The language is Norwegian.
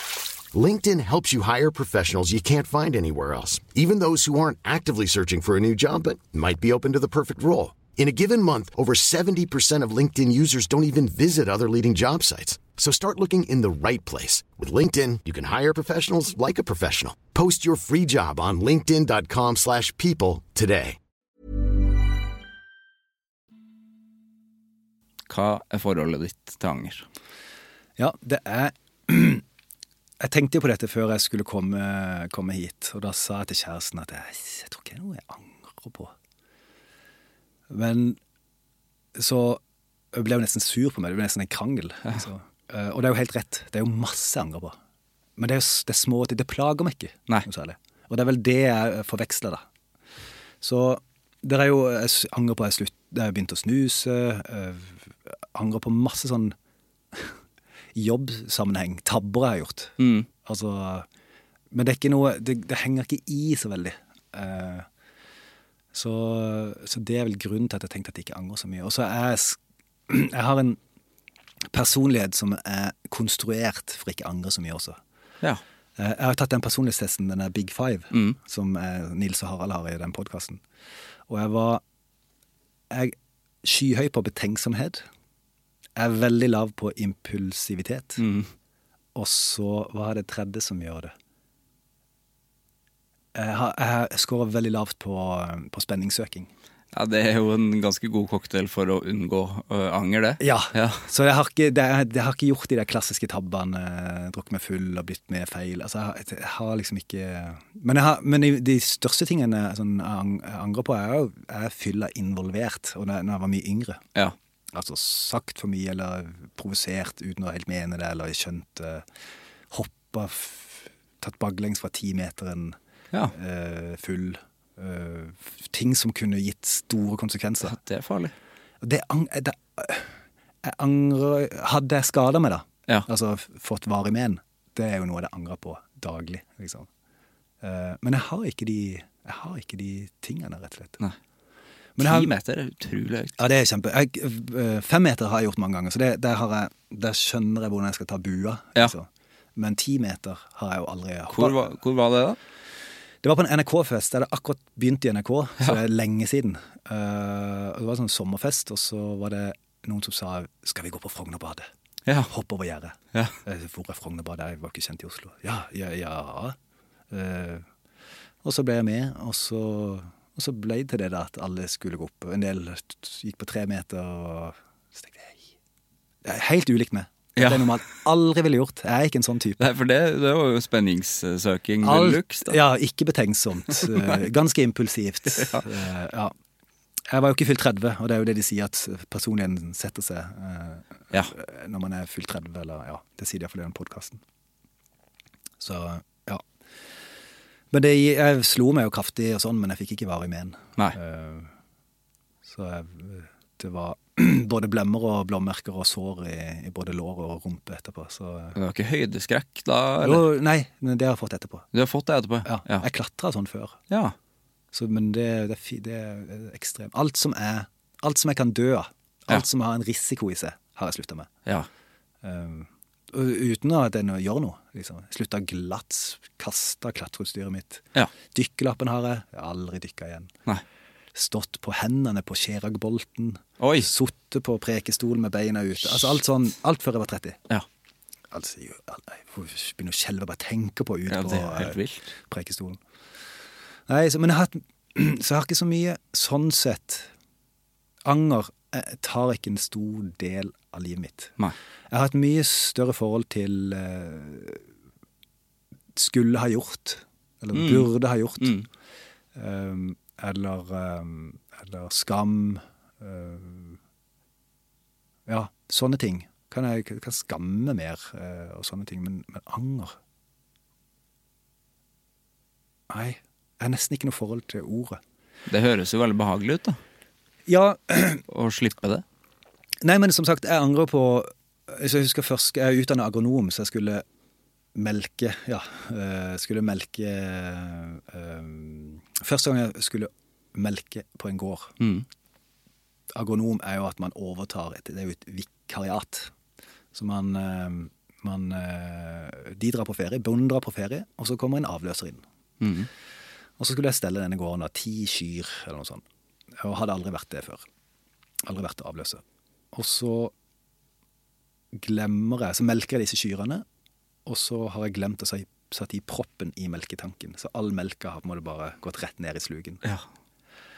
LinkedIn helps you hire professionals you can't find anywhere else, even those who aren't actively searching for a new job but might be open to the perfect role. In a given month, over 70% of LinkedIn users don't even visit other leading job sites. So start looking in the right place. With LinkedIn, you can hire professionals like a professional. Post your free job on linkedin.com/people slash people today. Hva er forholdet ditt til anger? Ja, det er Jeg tenkte jo på dette før jeg skulle komme, komme hit, og da sa jeg til kjæresten at jeg, jeg tror ikke det er noe jeg angrer på. Men så jeg ble jo nesten sur på meg, det ble nesten en krangel. Så, eh, og det er jo helt rett, det er jo masse jeg angrer på. Men det er jo s- det er små ting, det plager meg ikke. Nei. noe særlig. Og det er vel det jeg forveksler, da. Så det er jo, jeg s- angrer på at jeg, slutt, jeg begynte å snuse, eh, angrer på masse sånn jobbsammenheng, tabber jeg har gjort. Altså, men det er ikke noe det, det henger ikke i så veldig. Eh, så, så det er vel grunnen til at jeg tenkte at jeg ikke angrer så mye. Og så er jeg s- Jeg har en personlighet som er konstruert for ikke å angre så mye også. Ja. Eh, Jeg har tatt den personlighetstesten, den der Big Five, som eh, Nils og Harald har i den podkasten. Og jeg var jeg, skyhøy på betenksomhet. Jeg er veldig lav på impulsivitet. Og så Hva er det tredje som gjør det? Jeg, har, jeg scorer veldig lavt på, eh, på spenningssøking. ja. Det er jo en ganske god cocktail for å unngå eh, anger, det. Ja. Ja. Så jeg har, ikke, det, er- jeg har ikke gjort de der klassiske tabbene. eh, Drukket meg full og blitt med feil. Altså, jeg, har- jeg har liksom ikke Men, jeg har, men de, de største tingene sånn, jeg ang- jeg angrer på, er jo jeg er fylla involvert. Og da når jeg var mye yngre. ja. Altså sagt for mye, eller provosert uten å helt mene det, eller skjønte Hoppa f Tatt baklengs fra timeteren, Ja. eh, full. eh, f- ting som kunne gitt store konsekvenser. ja. Det er farlig. Og Det, ang- eh, det, jeg angrer Hadde jeg skada meg, da, Ja. altså f- fått varig men, det er jo noe jeg angrer på daglig. liksom. Eh, men jeg har ikke de jeg har ikke de tingene, rett og slett. Nei. Men jeg Ti har, meter er utrolig høyt. ja, det er kjempe jeg, eh, Fem meter har jeg gjort mange ganger, så det, der, har jeg, der skjønner jeg hvordan jeg skal ta bua. Ja. liksom. Men ti meter har jeg jo aldri Hvor, var- hvor var det, da? Det var på en NRK-fest. Jeg hadde akkurat begynt i NRK, så det er lenge siden. Eh, og det var en sånn sommerfest, og så var det noen som sa 'skal vi gå på Frognerbadet'? Ja. Hopp over gjerdet. Ja. Eh, Hvor er Frognerbadet? Jeg var ikke kjent i Oslo. Ja, ja, ja. Eh, og så ble jeg med, og så, og så ble det til det da at alle skulle gå opp. En del t- gikk på tre meter, og så tenkte jeg Det er helt ulikt meg. Ja. Det er noe man aldri ville gjort. Jeg er ikke en sånn type. Nei, for det, det var jo spenningssøking de Alt- luxe. da. Ja, ikke betenksomt. eh, Ganske impulsivt. Eh, ja. Jeg var jo ikke fylt 30, og det er jo det de sier at personligheten setter seg eh, Ja. når man er fylt 30, eller ja, det sier de iallfall i den podkasten. Så ja. Men det, jeg slo meg jo kraftig og sånn, men jeg fikk ikke varig men. Nei. Eh, så jeg, det var både blemmer og blåmerker og sår i, i både lår og rumpe etterpå. Så Du har ikke høydeskrekk da? Eller? jo, Nei, men det har jeg fått etterpå. Du har fått det etterpå? Ja. Ja. Jeg klatra sånn før, ja. så, men det, det, er fi- det er ekstremt. Alt som er Alt som jeg kan dø av, alt Ja. som har en risiko i seg, har jeg slutta med. ja. Um, og uten at en gjør noe. Liksom. Slutta glatt, kasta klatreutstyret mitt. Ja. Dykkerlappen har jeg. jeg har aldri dykka igjen. Nei. Stått på hendene på Skjeragbolten. Oi. Sittet på prekestolen med beina ute. Altså alt sånn, alt før jeg var 30. Ja. Altså, jeg, jeg får begynne å skjelve bare jeg tenker på ut Ja, det på er helt eh, vilt. prekestolen. Nei, så, men jeg har, hatt- så jeg har ikke så mye sånn sett Anger eh, tar ikke en stor del av livet mitt. Nei. Jeg har hatt mye større forhold til eh, skulle ha gjort, eller burde ha gjort, um, eller, um, eller skam. um, ja, sånne ting. Kan jeg kan skamme mer eh, og sånne ting, men, men anger Nei. Jeg har nesten ikke noe forhold til ordet. Det høres jo veldig behagelig ut, da. Ja, Å slippe det. Nei, men som sagt, jeg angrer på så Jeg husker først, jeg er utdannet agronom, så jeg skulle melke Ja, øh, skulle melke øh, Første gang jeg skulle melke på en gård Mm. Agronom er jo at man overtar et, Det er jo et vikariat. Så man, øh, man øh, De drar på ferie, bonden drar på ferie, og så kommer en avløser inn. Og så skulle jeg stelle denne gården av ti kyr, eller noe sånt. Og hadde aldri vært det før. Aldri vært avløser. Og så glemmer jeg, så melker jeg disse kyrene, og så har jeg glemt å si- sette i proppen i melketanken. Så all melka har på en måte bare gått rett ned i slugen. Ja.